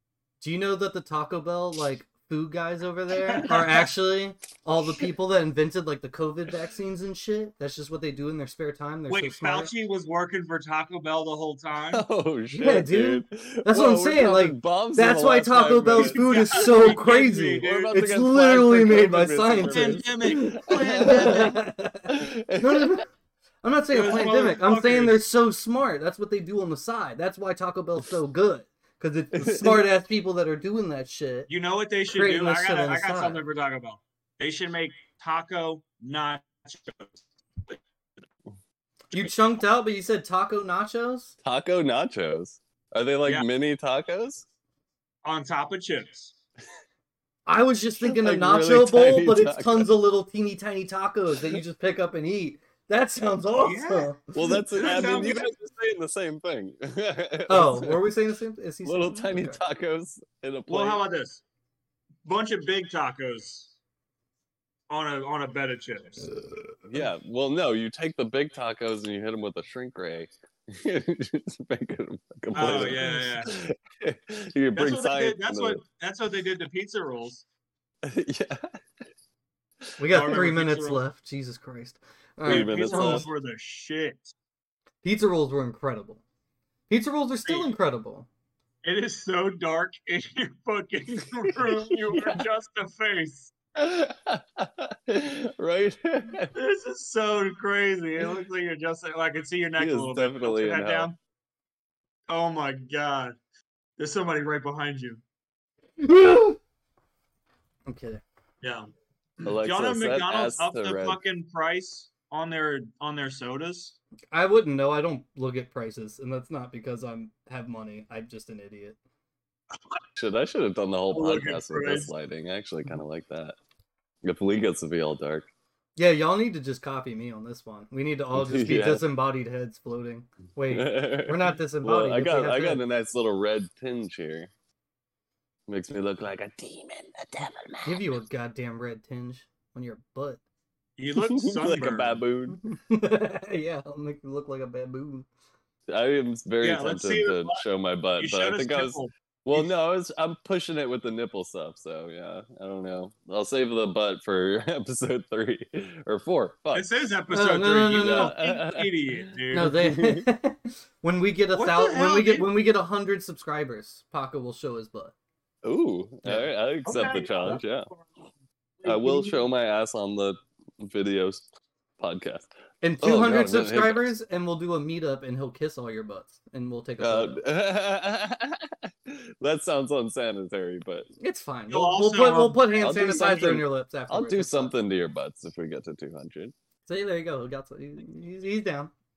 Do you know that the Taco Bell like food guys over there are actually all the people that invented like the COVID vaccines and shit? That's just what they do in their spare time. They're so Wait, smart. Fauci was working for Taco Bell the whole time. Oh shit, dude. dude. That's what Whoa, I'm we're saying, dropping like, bombs in that's the why last Taco five Bell's minutes. food is Yeah, so you kidding me, crazy. dude? We're about to It's get flagged literally for made COVID by misinformation. Pandemic. No, no, no. I'm not saying a Those pandemic. I'm saying they're motherfuckers. so smart. That's what they do on the side. That's why Taco Bell's so good. Because it's the smart ass people that are doing that shit. You know what they should Creating do? this I shit got, on I the got side. something for Taco Bell. They should make taco nachos. You chunked out, but you said taco nachos? Taco nachos. Are they like Yeah. mini tacos? on top of chips. I was just thinking a Like really nacho bowl, tiny but it's tacos. tons of little teeny tiny tacos that you just pick up and eat. That sounds awesome. Well, that's That I mean, sounds you good. guys are saying the same thing. Oh, were we saying the same? Is he saying little the tiny same? Okay. tacos in a plate. Well, how about this? Bunch of big tacos on a on a bed of chips. Uh, Yeah, well, no, you take the big tacos and you hit them with a shrink ray. Just make it like a Oh blizzard. yeah, yeah. you That's bring what they science. did. That's into what that's what they did to pizza rolls. it. yeah. We I got remember three pizza minutes roll. left. Jesus Christ. All Three right. Um, minutes Pizza left. rolls were the shit. Pizza rolls were incredible. Pizza rolls are still Hey. incredible. It is so dark in your fucking room. You are just a face. right? This is so crazy. It looks like you're just. Well, I can see your neck He a is little bit. definitely Turn in that hell. down. Oh my god! There's somebody right behind you. I'm kidding. Yeah. Alexa, Y'all know set McDonald's S up to the red. fucking price on their on their sodas. I wouldn't know. I don't look at prices, and that's not because I'm have money. I'm just an idiot. Shit, I should have done the whole I'm looking podcast for with this it. lighting. I actually kind of like that. If Lee gets to be all dark. Yeah, y'all need to just copy me on this one. We need to all just be Yeah. disembodied heads floating. Wait, we're We're not disembodied. Well, I it's got like I got said. a nice little red tinge here. Makes me look like a demon, a devil man. give you a goddamn red tinge on your butt. You look like a sunburned. baboon. yeah, it'll make you look like a baboon. I am very Yeah, let's tempted see the to blood. show my butt, You but showed I us think I was nipple. well. You- No, I was. I'm pushing it with the nipple stuff. So yeah, I don't know. I'll save the butt for episode three or four. Fuck. This is episode no, no, three. You no, no. fucking idiot, dude. No, they when we get a What the thousand when hell, we get dude? when we get a hundred subscribers, Paco will show his butt. Ooh, Yeah. all right, I accept Okay, the challenge. Yeah, I will show my ass on the videos podcast. And Oh, no, 200 no, hey, guys. subscribers, and we'll do a meetup, and he'll kiss all your butts, and we'll take a Uh, photo. that sounds unsanitary, but It's fine. You'll We'll, we'll also, put we'll um, put hand I'll do sanitizer in something- your lips after. I'll do something to your butts if we get to 200. See, there you go. Got some, he's, he's down.